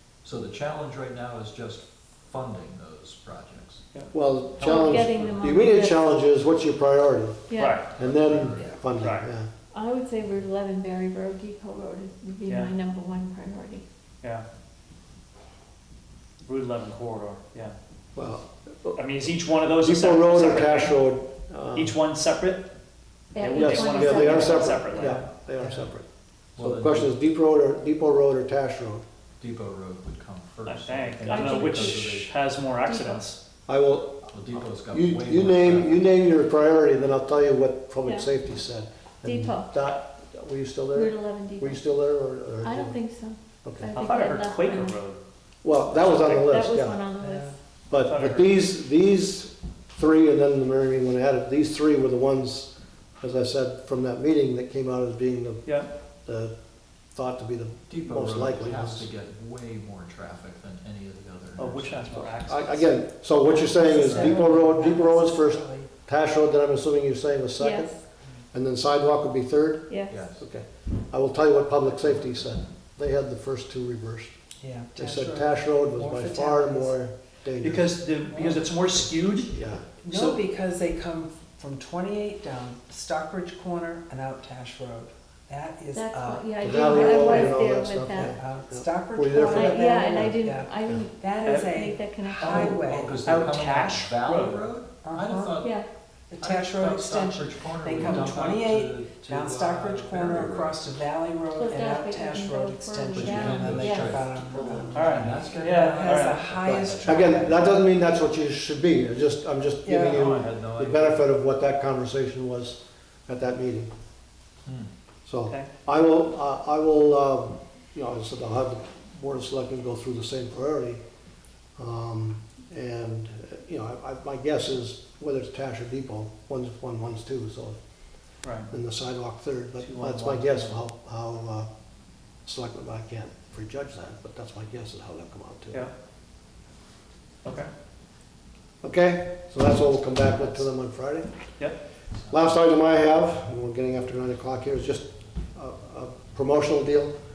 So the challenge right now is just funding those projects. Well, the Well, challenge, Getting them the on immediate good- challenge is what's your priority? Yeah, Right, And then Yeah. funding, Right. yeah. I would say Route 11, Berry Road, Depot Road would be Yeah. my number one priority. yeah. Route eleven corridor, yeah. Well, I mean, is each one of those? a Depot separate- Road or separate Tash thing? Road. um, Each one separate? Yeah, They each Yes, one one yeah, is they are separate. separate, Separate yeah, layout. they are Yeah. separate. So Well, the then question is Depot Road or, Depot Road or Tash Road? Depot Road would come first. I think, I And don't know just which has more accidents. I will, because of the- Well, Depot's got way you, more. you name, you traffic. name your priority, then I'll tell you what public Yeah. safety said. And Depot. Dot, were you still Route there? 11, Were you Depot. still there or? or- I don't think so. Okay, I thought I heard Quaker Road. well, that was on the That list, That was one yeah. on the list. But, but these, these three, and then the Marion one added, these three were the ones, as I said, from that meeting that came out as being the, Yeah, the, thought to be the, Depot most Road likely has is- to get way more traffic than any of the other. oh, which has intersections. more I- accidents? again, so what you're saying is Depot Road, Depot Road is first, Tash Road, then I'm assuming you're saying was second? Yes, And then sidewalk would be third? yes. Yes. Okay. I will tell you what public safety said. They had the first two reversed. Yeah. They Tash said Road. Tash Road was More by far fatalities. more dangerous. Because the, because it's more skewed? Yeah, No, So- because they come from twenty-eight down Stockbridge Corner and out Tash Road. That is That's, up. what- yeah, I uh, The did, Valley I Road and all that was there stuff, with that. Out Yeah. Stockbridge Were you there for Corner. that? I- Yeah, and I Yeah. didn't, I didn't That is make a that connection. highway. Oh, because they're Out coming up Tash Valley Road. Road? I'd have Uh-huh. thought. Yeah, The Tash Road extension, They come 28 uh, down Stockbridge Corner, across to Valley Road, Close and down, out they can Tash go Road further extension. down. And then they Yes. jump out on Route All 11. right, that's good. Yeah, That has the alright. highest traffic. Again, that doesn't mean that's what you should be. I'm just, I'm just giving No, Oh, I you had no the idea. benefit of what that conversation was at that meeting. Hmm. So Okay. I will, uh, I will, um, you know, I said I'll have the board of selectmen go through the same priority. Um, And, uh, you know, I, I- my guess is whether it's Tash or Depot, one's one, one's two, so Right. and the sidewalk third, but Two on that's my one. guess of how, how, uh, selectmen, I can't prejudge that, but that's my guess of how they'll come out Yeah. to. Okay. Okay, so that's what we'll come back with to them on Friday. Yep. Last item I have, and we're getting after nine o'clock here, is just a, a promotional deal